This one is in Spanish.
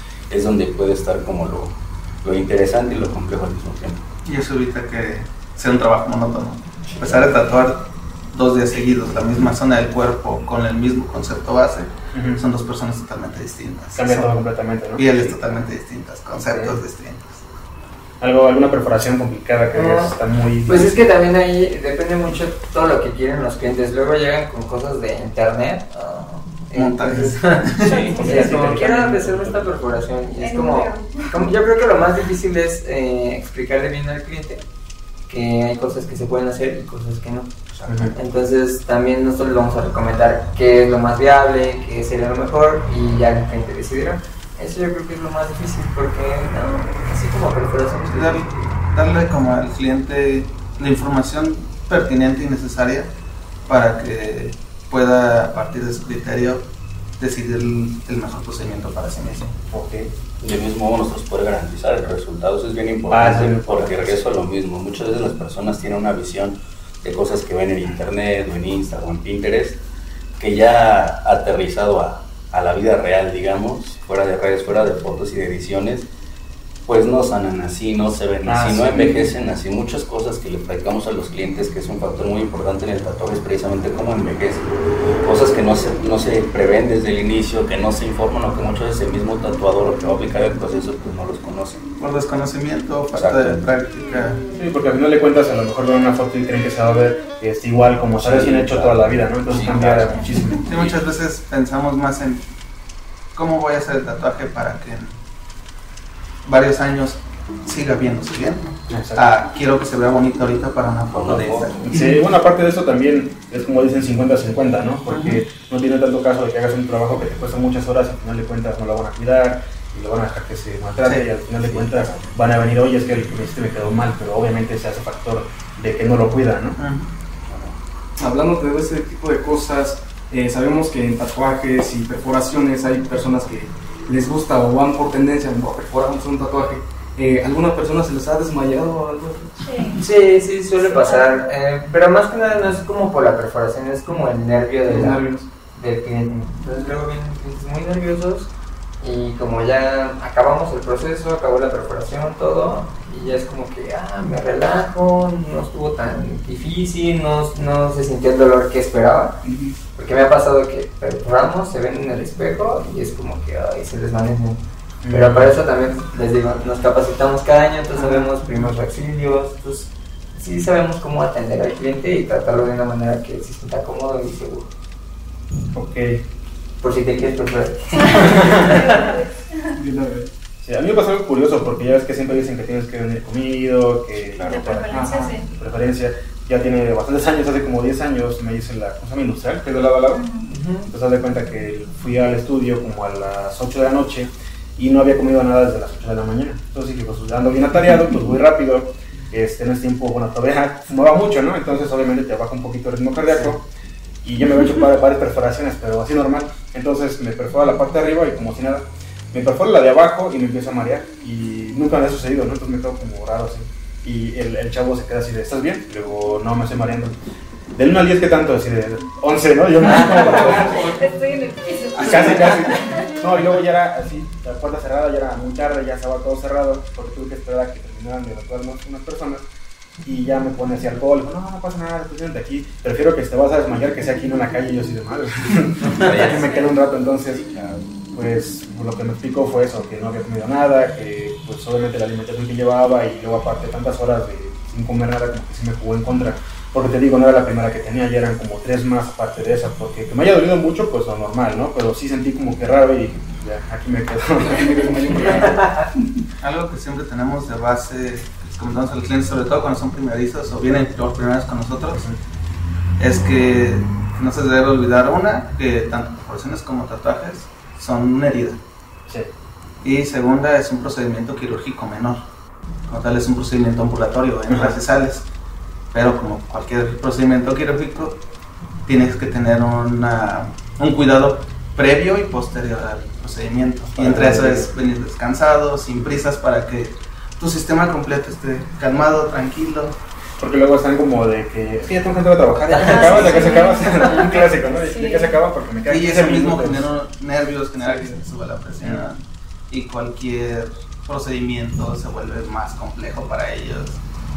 es donde puede estar como lo, lo interesante y lo complejo al mismo tiempo. Y eso evita que sea un trabajo monótono. Empezar a tatuar dos días seguidos la misma zona del cuerpo con el mismo concepto base, son dos personas totalmente distintas. Cambia todo Son completamente, ¿no? pieles totalmente distintas, conceptos distintos. Algo, alguna perforación complicada que No. veas está muy... Pues es que también ahí depende mucho todo lo que quieren los clientes. Luego llegan con cosas de internet. ah, Montajes. entonces, Sí, Sí, es como, quiero hacerme esta perforación. Y es como, yo creo que lo más difícil es eh, explicarle bien al cliente que hay cosas que se pueden hacer y cosas que no. Entonces también nosotros le vamos a recomendar qué es lo más viable, qué sería lo mejor y ya el cliente decidirá. Eso yo creo que es lo más difícil porque no, así como perforaciones. Dar- darle como al cliente la información pertinente y necesaria para que pueda a partir de su criterio decidir el, el mejor procedimiento para sí mismo. Ok. Del mismo modo nosotros poder garantizar el resultado, eso es bien importante Ah, sí, porque regreso a lo mismo. Muchas veces las personas tienen una visión de cosas que ven en internet o en Instagram o en Pinterest que ya aterrizado a, a la vida real, digamos, fuera de redes, fuera de fotos y de ediciones, pues no sanan así, no se ven Ah, así, no sí. envejecen así. Muchas cosas que le platicamos a los clientes, que es un factor muy importante en el tatuaje, es precisamente cómo envejece. Cosas que no se, no se prevén desde el inicio, que no se informan o que muchas veces el mismo tatuador que va a aplicar el proceso pues no los conoce. Por desconocimiento, falta de práctica. Sí, porque al final de cuentas a lo mejor ven una foto y creen que se va a ver este, igual como se ha recién hecho claro. toda la vida, ¿no? Entonces Sí, cambia claro. muchísimo. Sí, muchas veces pensamos más en cómo voy a hacer el tatuaje para que varios años siga viéndose bien. Exacto. Ah, quiero que se vea bonito ahorita para una foto de. Instagram. Sí, bueno, aparte de eso también es como dicen 50-50, ¿no? Porque no tiene tanto caso de que hagas un trabajo que te cuesta muchas horas y al final de cuentas no lo van a cuidar y lo van a dejar que se maltrate Sí. y al final de cuentas van a venir, oye, es que el que me hiciste me quedó mal, pero obviamente se hace factor de que no lo cuida, ¿no? Hablando de ese tipo de cosas, eh, sabemos que en tatuajes y perforaciones hay personas que les gusta o van por tendencia a perforarnos un tatuaje. Eh, ¿Alguna persona se les ha desmayado o algo? Sí. Sí, sí, suele pasar. eh, pero más que nada no es como por la perforación, es como el nervio de Los la, nervios. del cliente. Entonces luego vienen muy nerviosos y como ya acabamos el proceso, acabó la perforación, todo, y ya es como que, ah, me relajo, no estuvo tan difícil, no, no se sintió el dolor que esperaba. Porque me ha pasado que perforamos, se ven en el espejo y es como que, ay, se desvanecen. Pero para eso también, les digo, nos capacitamos cada año, entonces sabemos primeros auxilios, entonces sí sabemos cómo atender al cliente y tratarlo de una manera que se sienta cómodo y seguro. Ok. Por si te quieres. Sí, a mí me pasó algo curioso porque ya ves que siempre dicen que tienes que venir comido, que la ropa preferencia, Ajá. sí. de preferencia. Ya tiene bastantes años, hace como 10 años me hice la cosa industrial, que es de lado a lado. Entonces, haz de cuenta que fui al estudio como a las 8 de la noche y no había comido nada desde las 8 de la mañana. Entonces dije, pues ando bien atareado, pues voy rápido. Este, en ese tiempo, bueno, todavía fumaba mucho, ¿no? Entonces, obviamente, te baja un poquito el ritmo cardíaco. Y yo me había hecho varias perforaciones, pero así normal. Entonces, me perfora la parte de arriba y como si nada. Me perfora la de abajo y me empieza a marear. Y nunca me ha sucedido, ¿no? Entonces me quedo como raro así. Y el, el chavo se queda así de, ¿estás bien? Y luego, no, me estoy mareando. Del 1 al 10, ¿qué tanto? Así de 11, ¿no? Yo me Estoy en el piso. Casi, casi. No, y luego ya era así, la puerta cerrada, ya era muy tarde, ya estaba todo cerrado, porque tuve que esperar a que terminaran de evacuarnos unas personas. Y ya me pone así alcohol, no, no pasa nada, tú siéntate aquí. Prefiero que te vas a desmayar que sea aquí no en la calle, y yo así de madre. Aquí me quedé un rato, entonces, pues lo que me explicó fue eso, que no había comido nada, que pues obviamente la alimentación que llevaba y luego aparte tantas horas de, sin comer nada, como que sí me jugó en contra. Porque te digo, no era la primera que tenía, ya eran como tres más aparte de esa, porque que me haya dolido mucho, pues lo normal, ¿no? Pero sí sentí como que raro y ya, aquí me quedo. Quedo Algo que siempre tenemos de base, que comentamos a los clientes, sobre todo cuando son primerizos o vienen por primera vez con nosotros, es que no se debe olvidar una, que tanto perforaciones como tatuajes son una herida. Sí. Y segunda, es un procedimiento quirúrgico menor. Como tal, es un procedimiento ambulatorio en Ajá. procesales. Pero como cualquier procedimiento quirúrgico, tienes que tener una, un cuidado previo y posterior al procedimiento. Y entre eso es venir descansado, sin prisas, para que tu sistema completo esté calmado, tranquilo. Porque luego están como de que, sí, ya tengo que entrar a trabajar, ya se acaba, ya que se acaba, un clásico, ¿no? Sí. Ya que se acaba porque me queda Y 15 eso mismo genera nervios, genera que se te suba la presión. Y cualquier procedimiento se vuelve más complejo para ellos